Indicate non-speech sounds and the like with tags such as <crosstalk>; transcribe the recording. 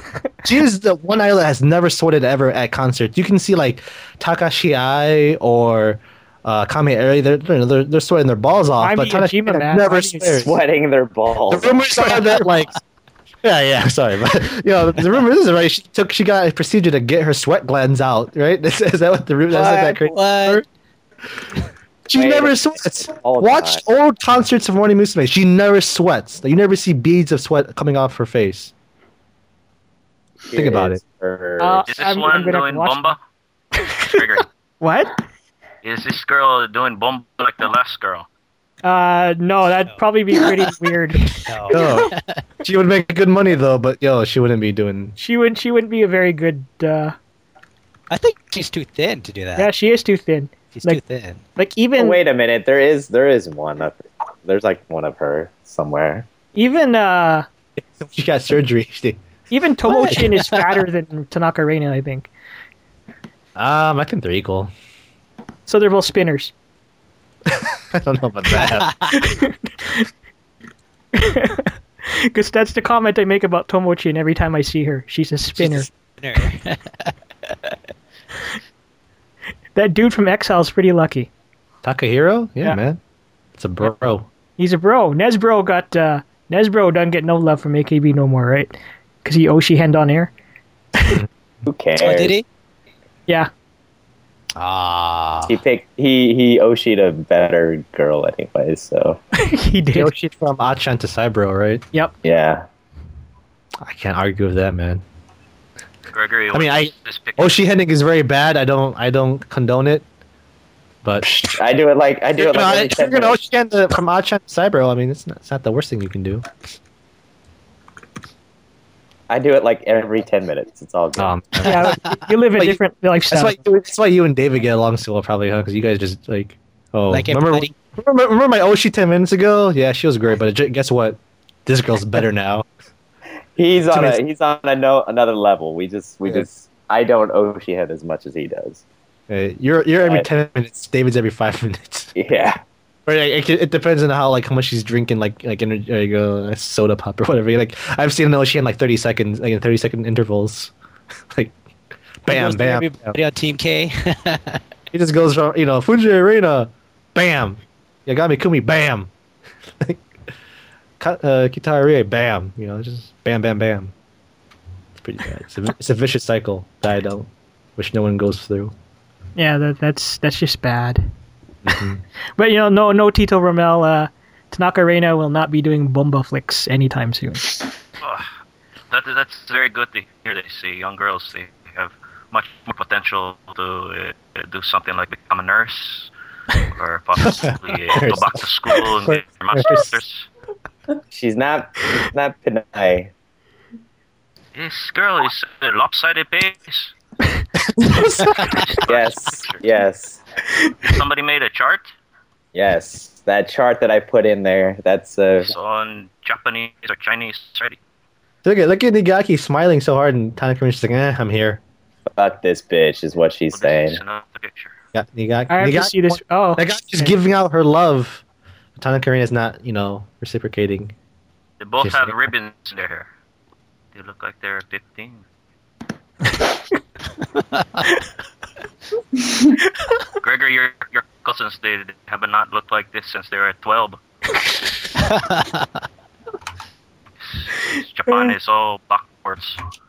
she is the one idol that has never sweated ever at concerts. You can see like Takashi Ai or uh, Kame Eri, they're, they're they're they're sweating their balls off, I'm but Miyajima, Takashi Ai man. never I'm sweats. Sweating their The balls. rumors are that like. Yeah, yeah. <laughs> Sorry, but you know the rumor is right. She took, she got a procedure to get her sweat glands out. Right? <laughs> Is, is that what the rumor? That's like that crazy. What? She Wait, never sweats. all the Watch old concerts of Morning Musume. She never sweats. You never see beads of sweat coming off her face. Here think about is her- Uh, Is this I'm- one I'm gonna have doing to watch bomba? Trigger. What? Is this girl doing bomba like the last girl? Uh, no, that'd probably be <laughs> pretty weird. No. No. <laughs> she would make good money though, but yo, she wouldn't be doing. She wouldn't. She wouldn't be a very good. Uh, I think she's too thin to do that. yeah, she is too thin. she's like- too thin. Like oh, even wait a minute. There is there is one of there's like one of her somewhere. even uh She got surgery. <laughs> She- even Tomo Chin <laughs> is fatter than Tanaka Reina, I think. Um, I think they're equal. So they're both spinners. <laughs> <laughs> I don't know about <laughs> that. Because that's the comment I make about Tomo Chin every time I see her. She's a spinner. She's a spinner. <laughs> That dude from Exile's pretty lucky. Takahiro, yeah, Yeah. man, it's a bro. He's a bro. Nesbro got uh Nesbro doesn't get no love from AKB no more, right? Because he Oshi hand on air. Who cares? oh, did he? Yeah, <laughs> Ah. He picked he he Oshi'd a better girl anyway. So he did. Yoshi from Achan to Cybro, right? Yep. yeah, I can't argue with that, man. Gregory, I mean, what's I- Oh, this picture? Oshi Henning is very bad. I don't, I don't condone it, <laughs> but I do it like I do You're it like gonna- every if you're gonna 10 minutes. Ocean the, from Achan to Cybro, I mean, it's not, it's not the worst thing you can do. I do it like every ten minutes. It's all good. Um, Yeah, you <laughs> live a But you- different that's lifestyle. why that's why you and David get along so well, probably, huh? Because you guys just like, oh, Like remember, everybody. remember, remember my Oshi ten minutes ago? Yeah, she was great, but j- guess what? This girl's better now. <laughs> he's on Somebody's- a he's on a no, another level. We just we Yeah. just I don't owe Sheehan as much as he does. Uh, you're you're every Right. ten minutes. David's every five <laughs> minutes. Yeah. Or like, it, it depends on how like how much he's drinking, like like energy, like uh, soda pop or whatever. Like I've seen Ocean like thirty seconds, like in thirty second intervals, <laughs> like bam, Kudos to bam. bam. Everybody on Team K. <laughs> He just goes from you know Fuji Arena, bam, Yagami Kumi, bam, <laughs> like Ka- uh, Kitare, bam. You know, just bam, bam, bam. It's pretty bad. It's a, it's a vicious cycle that I don't wish no one goes through. Yeah, that, that's that's just bad. <laughs> but you know, no no Tito Rommel. Uh, Tanaka Reina will not be doing bomba flicks anytime soon. Oh, that, that's very good to hear. They see young girls; they have much more potential to uh, do something like become a nurse, or possibly uh, go back to school and get your master's. She's not she's not Pinay. This girl is a lopsided base. Yes. Yes. Somebody made a chart. Yes. That chart that I put in there, that's uh It's on Japanese or Chinese already. Look at look at Nigaki smiling so hard, and Tanaka's just like, eh, I'm here. fuck this bitch is what she's saying. It's another picture. Yeah, Nigaki. I have to Nigaki- see this. Oh, Nagaki's okay. giving out her love. Tanaka is not, you know, reciprocating. They both Just- have ribbons in their hair. They look like they're 15. Gregor, your your cousins they they have not looked like this since they were 12. Japan is all backwards.